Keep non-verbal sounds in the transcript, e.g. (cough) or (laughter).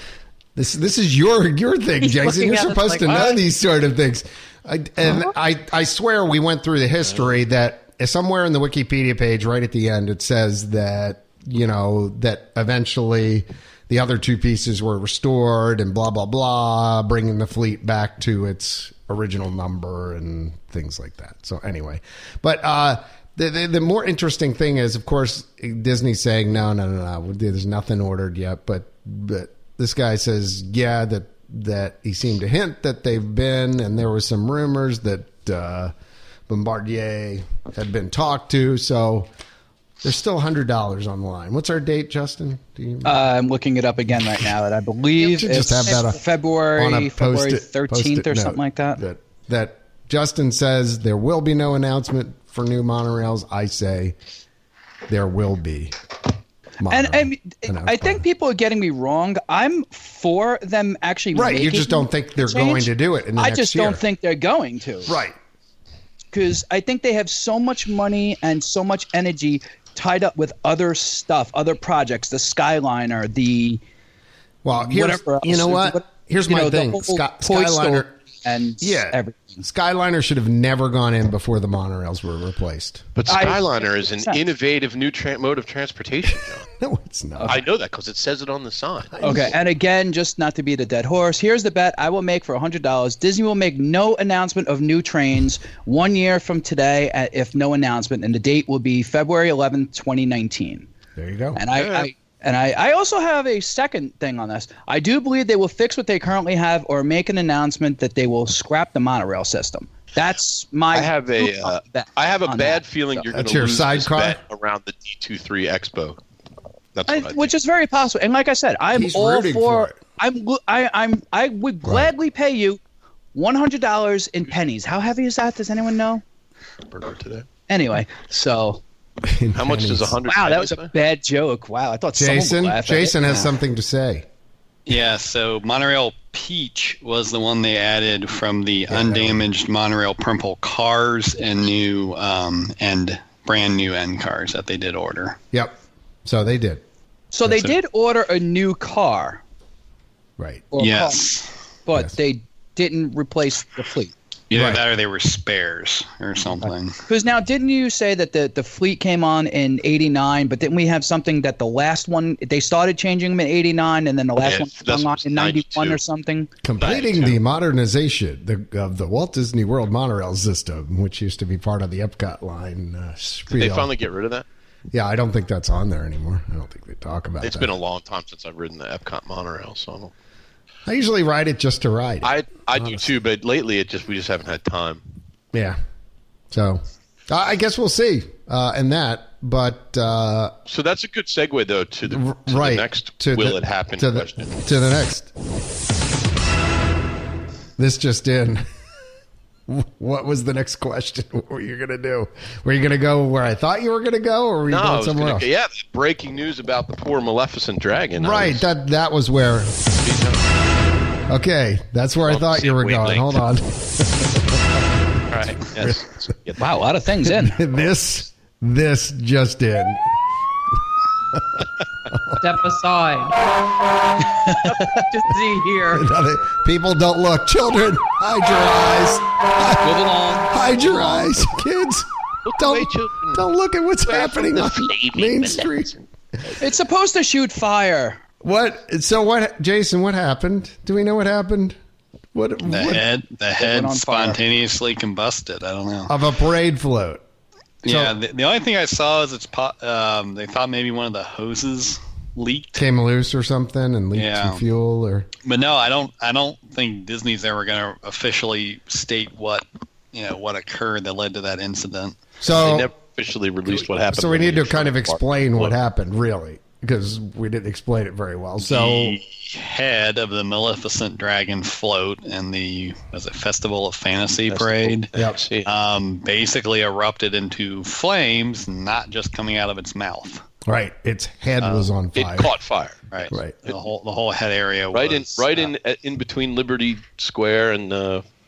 This this is your your (laughs) thing, Jason. looking You're at us supposed like, Uh-huh. to know "What?" these sort of things. I, and I, I swear we went through the history that somewhere in the Wikipedia page, right at the end, it says that, you know, that eventually the other two pieces were restored and blah, blah, blah, bringing the fleet back to its original number and things like that. So, anyway, but, uh, the, the, the more interesting thing is, of course, Disney saying no, no, no, no. There's nothing ordered yet, but but this guy says yeah that that he seemed to hint that they've been, and there were some rumors that uh, Bombardier had been talked to. So there's still hundred dollars on the line. What's our date, Justin? Do you, Uh, I'm looking it up again right now, and I believe You should just it's have that on- on February a February post-it- 13th post-it or note something like that. That that Justin says there will be no announcement for new monorails. I say there will be. Monorail. And, and And that was I think fun. people are getting me wrong. I'm for them actually. right, you just making don't think they're change. going to do it. In the I next just year. don't think they're going to. Right. because I think they have so much money and so much energy tied up with other stuff, other projects, the Skyliner, the Well, here's whatever. you know else, what? what- here's you my know, the thing. whole Sky, Toy Story Skyliner. and Yeah. everything. Skyliner should have never gone in before the monorails were replaced. (laughs) But I- Skyliner is an 100%. innovative new tra- mode of transportation. John. No, it's not. I know that because it says it on (laughs) the sign. Okay, and again, just not to beat a dead horse, here's the bet I will make for $100. Disney will make no announcement of new trains one year from today, uh, if no announcement, and the date will be February 11th, 2019. There you go. And I, I and I, I also have a second thing on this. I do believe they will fix what they currently have or make an announcement that they will scrap the monorail system. That's I my have a uh, bet I have a on bad that. feeling you're going That's to your lose this sidecar? bet around the D23 Expo. That's I, what I, think. which is very possible. And like I said, I'm He's all rooting for for, it. I'm lo- I I'm I would gladly pay you $100 in pennies. How heavy is that? Does anyone know? Burger today. Anyway, so (laughs) How much does a hundred? wow, that was a pennies bad joke. Wow, I thought someone would Jason, laugh at it. Jason has something to say. Yeah, so Monorail Peach was the one they added from the undamaged Monorail Purple cars and new um, and brand new end cars that they did order. Yep. So they did. So they That's it. did order a new car. Right. Or car. yes. but Yes. they didn't replace the fleet. Either Right. that or they were spares or something. Because now, didn't you say that the, the fleet came on in '89? But didn't we have something that the last one they started changing them in '89, and then the last Yeah, one that's came on what's in '91 92. or something? Completing the modernization the, of the Walt Disney World monorail system, which used to be part of the Epcot line. Uh, Did they spiel. finally get rid of that? yeah, I don't think that's on there anymore. I don't think they talk about it. It's that. been a long time since I've ridden the Epcot monorail, so I don't. I usually ride it just to ride. it. I I do too, but lately it just we just haven't had time. yeah. So I I guess we'll see uh, in that. But uh, So that's a good segue though to the, R- to the right next to will the- it happen to the, question. to the next this just in (laughs) what was the next question (laughs) what were you gonna do were you gonna go where i thought you were gonna go or were you no, I going was somewhere gonna, else yeah, the breaking news about the poor Maleficent dragon. I right was- that that was where okay that's where i Well, thought you were wait, going wait. hold on All (laughs) right. Yes. Get that. Wow, a lot of things in. this this just in Step aside. (laughs) Just see here. people don't look children hide your eyes Move along. hide your eyes kids don't, away, children. don't look at what's happening on main street It's supposed to shoot fire. What? So what, Jason? What happened? Do we know what happened? What, The what- head the went head on fire. spontaneously combusted. I don't know. of a parade float? yeah, the, the only thing I saw is it's po- um, they thought maybe one of the hoses leaked. Came loose or something and leaked Yeah. some fuel or But no, I don't. I don't think Disney's ever going to officially state what you know what occurred that led to that incident. They so. never officially released what happened. Oh. so we when need the to kind of insurance part- explain what Look, happened, really, because we didn't explain it very well. So the head of the Maleficent Dragon float and the was it Festival of Fantasy parade Yep. See, um, basically erupted into flames, not just coming out of its mouth. right, its head was on Um, it fire. caught fire. Right, Right. The whole the whole head area Right in, was, right uh, in, in between Liberty Square and uh,